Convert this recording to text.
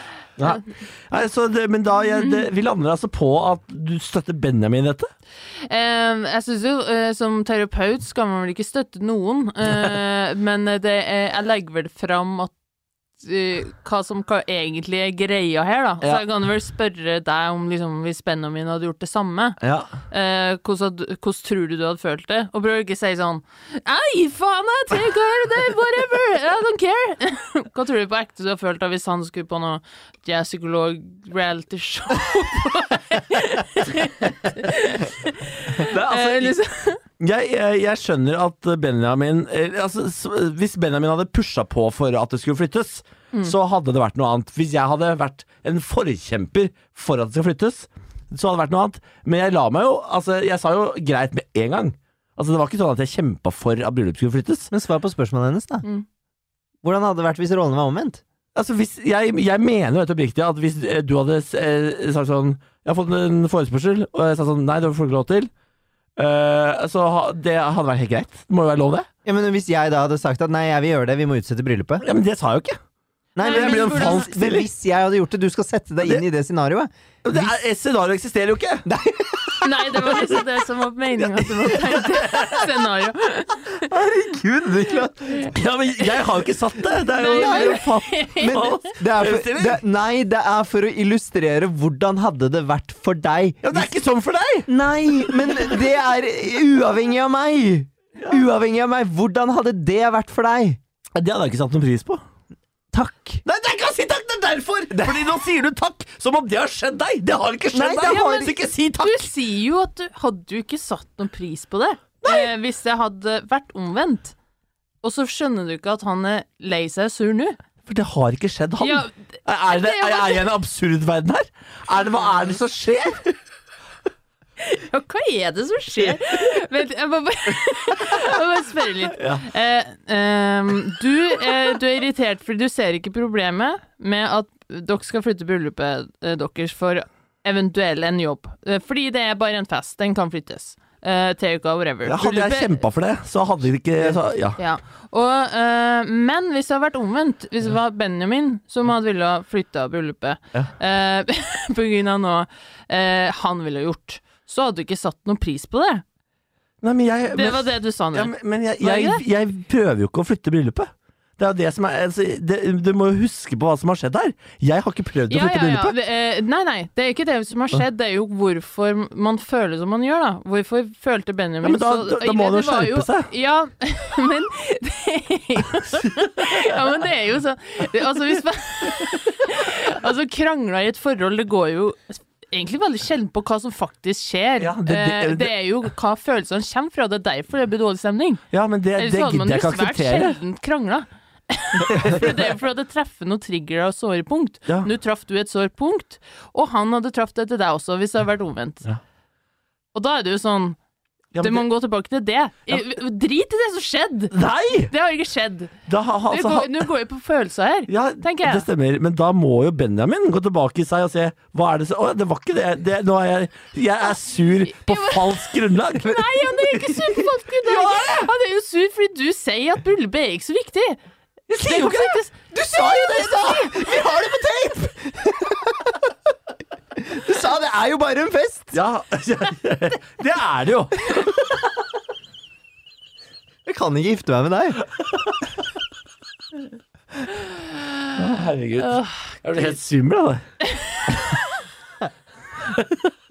Ja. Nei, så det, men da jeg, det, vi lander altså på at du støtter Benjamin i dette? Eh, jeg syns jo uh, som terapeut skal man vel ikke støtte noen, uh, men det jeg legger vel fram at hva som hva egentlig er greia her, da. Så jeg kan vel spørre deg om liksom, hvis Benjamin hadde gjort det samme. Ja. Eh, hvordan, hvordan tror du du hadde følt det? Og prøv å ikke si sånn Ei, faen, jeg tenker det, whatever, I don't care. Hva tror du på ekte du hadde følt da hvis han skulle på noe jazz-psykolog-reality-show? Altså, Eh, liksom. jeg, jeg, jeg skjønner at Benjamin eh, altså, Hvis Benjamin hadde pusha på for at det skulle flyttes, så hadde det vært noe annet. Hvis jeg hadde vært en forkjemper for at det skal flyttes, så hadde det vært noe annet. Men jeg la meg jo Altså, jeg sa jo greit med en gang. Altså, det var ikke sånn at jeg kjempa for at bryllupet skulle flyttes. Men svar på spørsmålet hennes, da. Mm. Hvordan hadde det vært hvis rollene var omvendt? Altså, hvis, jeg, jeg mener jo helt oppriktig at hvis eh, du hadde eh, sagt sånn Jeg har fått en forespørsel, og jeg sa sånn Nei, det får du ikke lov til. Uh, så ha, det hadde vært helt greit. Det må jo være lov, det. Ja, men Hvis jeg da hadde sagt at nei, jeg vil gjøre det, vi må utsette bryllupet Ja, Men det sa jeg jo ikke. Nei, Nei, men, men men, en falsk, men hvis jeg hadde gjort det, du skal sette deg inn i det scenarioet. Det er, Scenarioet eksisterer jo ikke! Nei, det var liksom det som var meninga at det var et scenario. Herregud, Niklas! Ja, men jeg har jo ikke satt det! Det er jo Nei, det er jo men- Men det er for, det, nei, det er for å illustrere hvordan hadde det vært for deg. Ja, men det er ikke sånn for deg! Nei, men det er uavhengig av meg! Uavhengig av meg. Hvordan hadde det vært for deg? Det hadde jeg ikke satt noen pris på. Takk. Nei, det er ikke å si takk! Det er derfor! Fordi nå sier du takk som om det har skjedd deg! Det har ikke skjedd Nei, det deg! har- Så ikke si Du sier jo at du hadde jo ikke satt noen pris på det eh, hvis det hadde vært omvendt. Og så skjønner du ikke at han er lei seg og sur nå. For det har ikke skjedd han. Ja, er, det, er er jeg i en absurd verden her? Er det, hva er det som skjer? Ja, hva er det som skjer? Vent, jeg må bare, jeg må bare spørre litt. Eh, eh, du, eh, du er irritert fordi du ser ikke problemet med at dere skal flytte bryllupet eh, deres for eventuell en jobb. Eh, fordi det er bare en fest. Den kan flyttes. Eh, Tre uker, whatever. Ja, hadde jeg kjempa for det, så hadde vi ikke så, Ja. Ja. Og, eh, men hvis det hadde vært omvendt, hvis det var Benjamin som hadde ville flytte bryllupet eh, på grunn av noe eh, han ville gjort, så hadde du ikke satt noen pris på det. Nei, men jeg, Det men, var det du sa nå. ja, men, jeg, jeg, jeg prøver jo ikke å flytte bryllupet. Det er jo det som er altså, det, Du må jo huske på hva som har skjedd her. Jeg har ikke prøvd å Ja, flytte ja, ja. bryllupet. Det, eh, Nei, nei, det er ikke det som har skjedd, det er jo hvorfor man føler som man gjør, da. Hvorfor følte Benjamin Ja, men da- så da- må han jo skjerpe seg. Ja, men det er jo Ja, men det er jo sånn det- Altså, hvis man Altså, krangla i et forhold, det går jo egentlig veldig sjelden på hva som faktisk skjer. Ja, det- det- Eh, det er jo hva følelsene kommer fra, det er derfor det blir dårlig stemning. Ja, men det, Ellers det hadde man jo svært sjelden krangla. For det er jo fordi det treffer noen trigger og såre punkt. Ja. Nå traff du et sårt punkt, og han hadde traff det til deg også, hvis det hadde vært omvendt. Ja. Og da er det jo sånn Ja, du må må gå tilbake til det. Ja. Drit i det som skjedde! Nei! Det har ikke skjedd. Da, altså, går, nå går vi på følelser her. ja, tenker jeg. det stemmer. Men da må jo Benjamin gå tilbake i seg og se hva er det som Å, det var ikke det. det nå er jeg, jeg er sur på falsk grunnlag. Nei, han er ikke sur på falsk grunnlag. Han er jo sur fordi du sier at bryllupet er ikke så viktig. Jeg sier jo ikke det! Du sa jo det i stad! Vi har det på tape! Du sa det er jo bare en fest! Ja, det er det jo. Jeg kan ikke gifte meg med deg. Herregud. Jeg blir helt svimmel av det.